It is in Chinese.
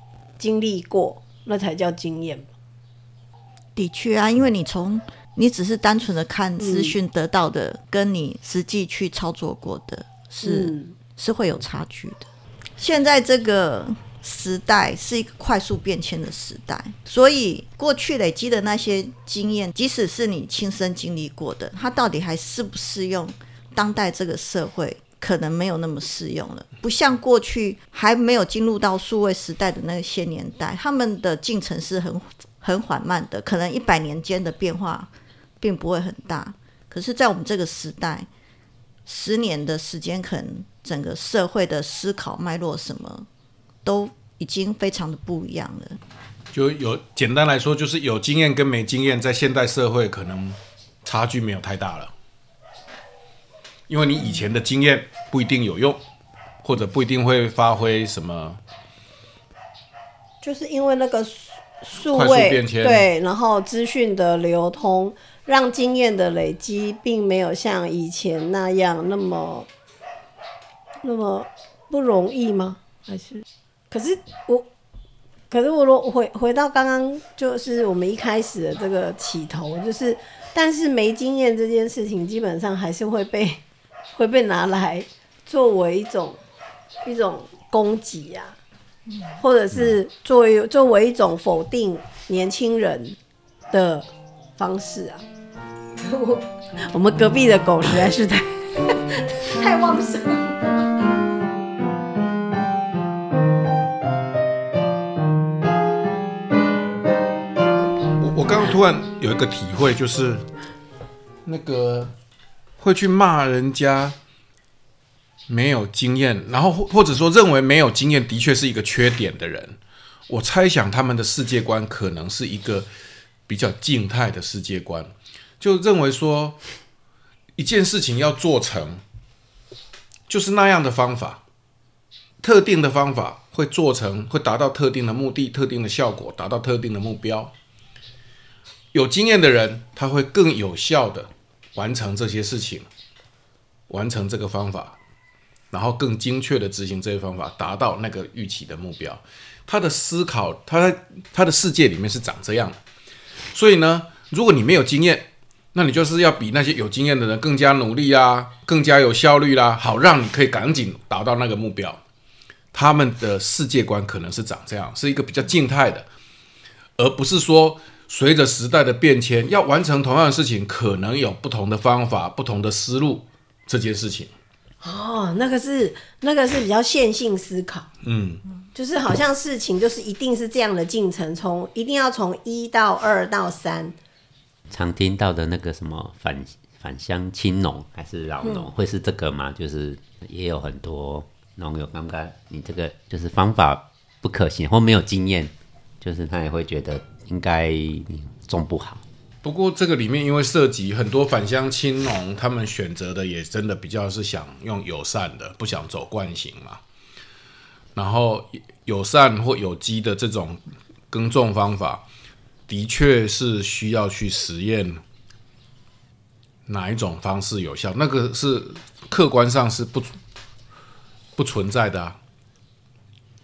经历过，那才叫经验吧。的确啊，因为你从你只是单纯的看资讯得到的，跟你实际去操作过的是、嗯是会有差距的。现在这个时代是一个快速变迁的时代，所以过去累积的那些经验，即使是你亲身经历过的，它到底还适不适用当代这个社会？可能没有那么适用了，不像过去还没有进入到数位时代的那些年代，他们的进程是很很缓慢的，可能一百年间的变化并不会很大。可是，在我们这个时代，十年的时间，可能整个社会的思考脉络什么都已经非常的不一样了。就有简单来说，就是有经验跟没经验，在现代社会可能差距没有太大了，因为你以前的经验不一定有用，或者不一定会发挥什么。就是因为那个数位对，然后资讯的流通，让经验的累积并没有像以前那样那么那么不容易吗？还是？可是我，可是我如果回回到刚刚，就是我们一开始的这个起头，就是但是没经验这件事情，基本上还是会被会被拿来作为一种一种攻击啊。或者是作为作为一种否定年轻人的方式啊。我 我们隔壁的狗实在是太 太旺盛了。我我刚刚突然有一个体会，就是那个会去骂人家没有经验，然后或者说认为没有经验的确是一个缺点的人，我猜想他们的世界观可能是一个比较静态的世界观，就认为说一件事情要做成，就是那样的方法，特定的方法会做成，会达到特定的目的、特定的效果，达到特定的目标。有经验的人，他会更有效的完成这些事情，完成这个方法，然后更精确的执行这些方法，达到那个预期的目标。他的思考，他他的世界里面是长这样的。所以呢，如果你没有经验，那你就是要比那些有经验的人更加努力啦，更加有效率啦，好让你可以赶紧达到那个目标。他们的世界观可能是长这样，是一个比较静态的，而不是说随着时代的变迁，要完成同样的事情，可能有不同的方法、不同的思路。这件事情，哦，那个是那个是比较线性思考，嗯，就是好像事情就是一定是这样的进程，从一定要从一到二到三，常听到的那个什么返返乡青农还是老农，会是这个吗？就是也有很多农友刚刚你这个就是方法不可行或没有经验，就是他也会觉得应该种不好。不过这个里面因为涉及很多返乡青农，他们选择的也真的比较是想用友善的，不想走惯行嘛。然后友善或有机的这种耕种方法，的确是需要去实验哪一种方式有效，那个是客观上是不不存在的啊。